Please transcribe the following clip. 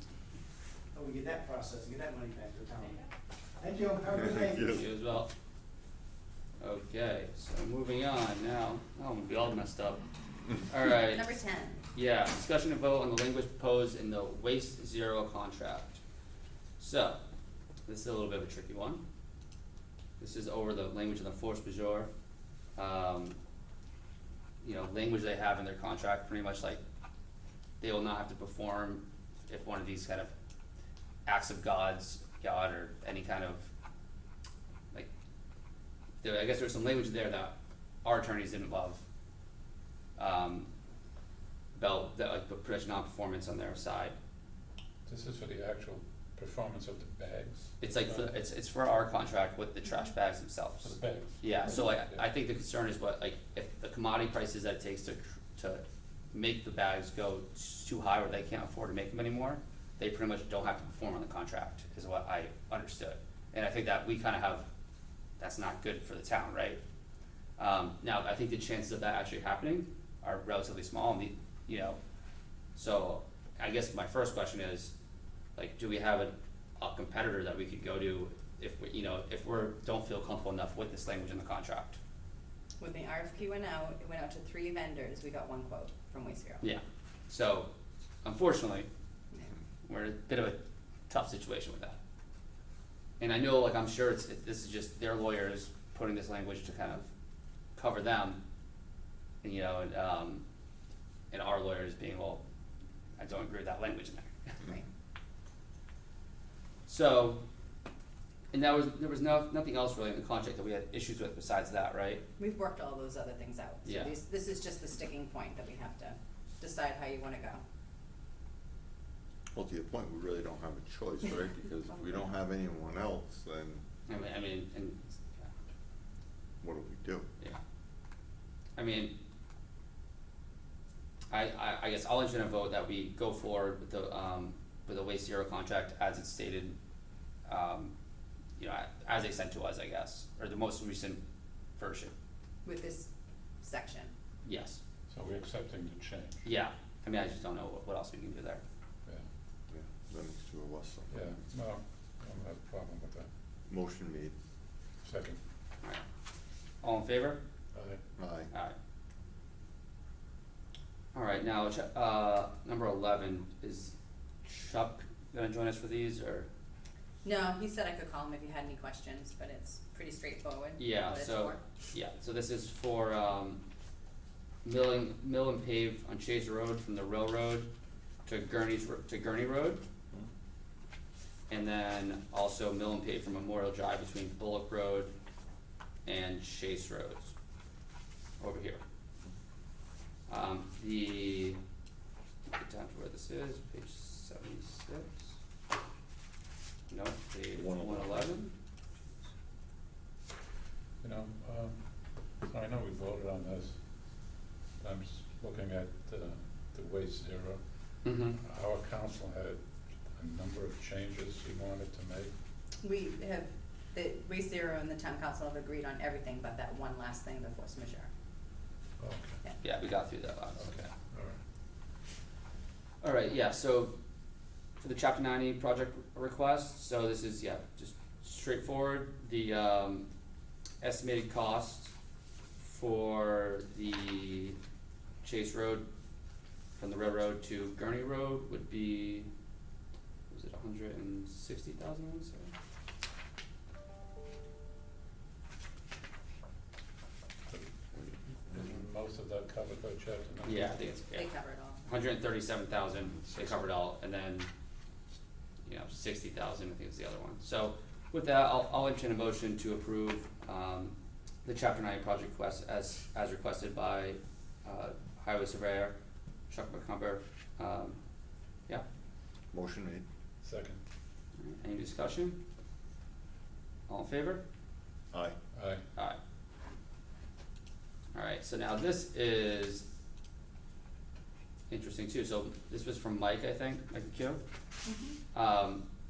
Oh, we get that process, and get that money back to the town. Thank you, have a good day. Thank you. You as well. Okay, so moving on now, oh, we all messed up. Alright, Number ten. yeah, discussion and vote on the language proposed in the waste zero contract. So, this is a little bit of a tricky one. This is over the language of the force majeure. Um, you know, language they have in their contract, pretty much like they will not have to perform if one of these kind of acts of God's, God or any kind of like there, I guess there's some language there that our attorneys didn't love. Um, about that like put pretty non-performance on their side. This is for the actual performance of the bags, It's like for, it's it's for our contract with the trash bags themselves. for the bags. Yeah, so like, I think the concern is what, like, if the commodity prices that it takes to, tr- to make the bags go s- too high where they can't afford to make them anymore, they pretty much don't have to perform on the contract, is what I understood. And I think that we kinda have, that's not good for the town, right? Um, now, I think the chances of that actually happening are relatively small, and the, you know, so I guess my first question is, like, do we have a, a competitor that we could go to if we, you know, if we're, don't feel comfortable enough with this language in the contract? When the RFP went out, it went out to three vendors, we got one quote from Waste Zero. Yeah, so unfortunately, we're in a bit of a tough situation with that. And I know, like, I'm sure it's, it, this is just their lawyers putting this language to kind of cover them, and, you know, and, um, and our lawyers being, well, I don't agree with that language in there. Right. So, and that was, there was no, nothing else really in the contract that we had issues with besides that, right? We've worked all those other things out. So Yeah. these- This is just the sticking point that we have to decide how you wanna go. Well, to your point, we really don't have a choice, right? Because if we don't have anyone else, then I mean, I mean, and, what do we do? yeah. I mean, I, I, I guess I'll entertain a vote that we go forward with the, um, with the waste zero contract as it's stated, um, you know, as they sent to us, I guess, or the most recent version, with this section. yes, So we're accepting the change, yeah. I mean, I just don't know what- what else we can do there. yeah, Yeah, Then it's two of us. so- yeah, no, I don't have a problem with that. Motion made. Second, Alright, all in favor? aye, Aye. Alright. Alright, now, ch- uh, number eleven, is Chuck gonna join us for these, or? No, he said I could call him if you had any questions, but it's pretty straightforward. Yeah, what it's so, for. yeah, so this is for, um, milling, mill and pave on Chase Road from the railroad to Gurney's, Ro- to Gurney Road. And then also mill and pave from Memorial Drive between Bullock Road and Chase Roads, over here. Um, the, get down to where this is, page seventy-six. No, page one One eleven. eleven. you know, um, so I know we voted on this. I'm just looking at, uh, the waste zero. Mm-hmm. Our council had a number of changes he wanted to make. We have, the Waste Zero and the town council have agreed on everything but that one last thing, the force majeure. Okay, Yeah, we got through that last. okay, all right. All right, yeah, so for the chapter ninety project request, so this is, yeah, just straightforward, the um estimated cost for the Chase Road from the railroad to Gurney Road would be, was it hundred and sixty thousand, sorry? Is most of that covered by chapter ninety? Yeah, I think it's, yeah. They cover it all. hundred and thirty-seven thousand, they covered all, and then, you know, sixty thousand, I think is the other one. So with that, I'll, I'll entertain a motion to approve, um, the chapter nine project request as, as requested by, uh, Highway Surveyor Chuck McCumber. Um, yeah, Motion made. Second, any discussion? All in favor? Aye. aye, Alright. Alright, so now this is interesting too, so this was from Mike, I think, Mike Kyo. Um,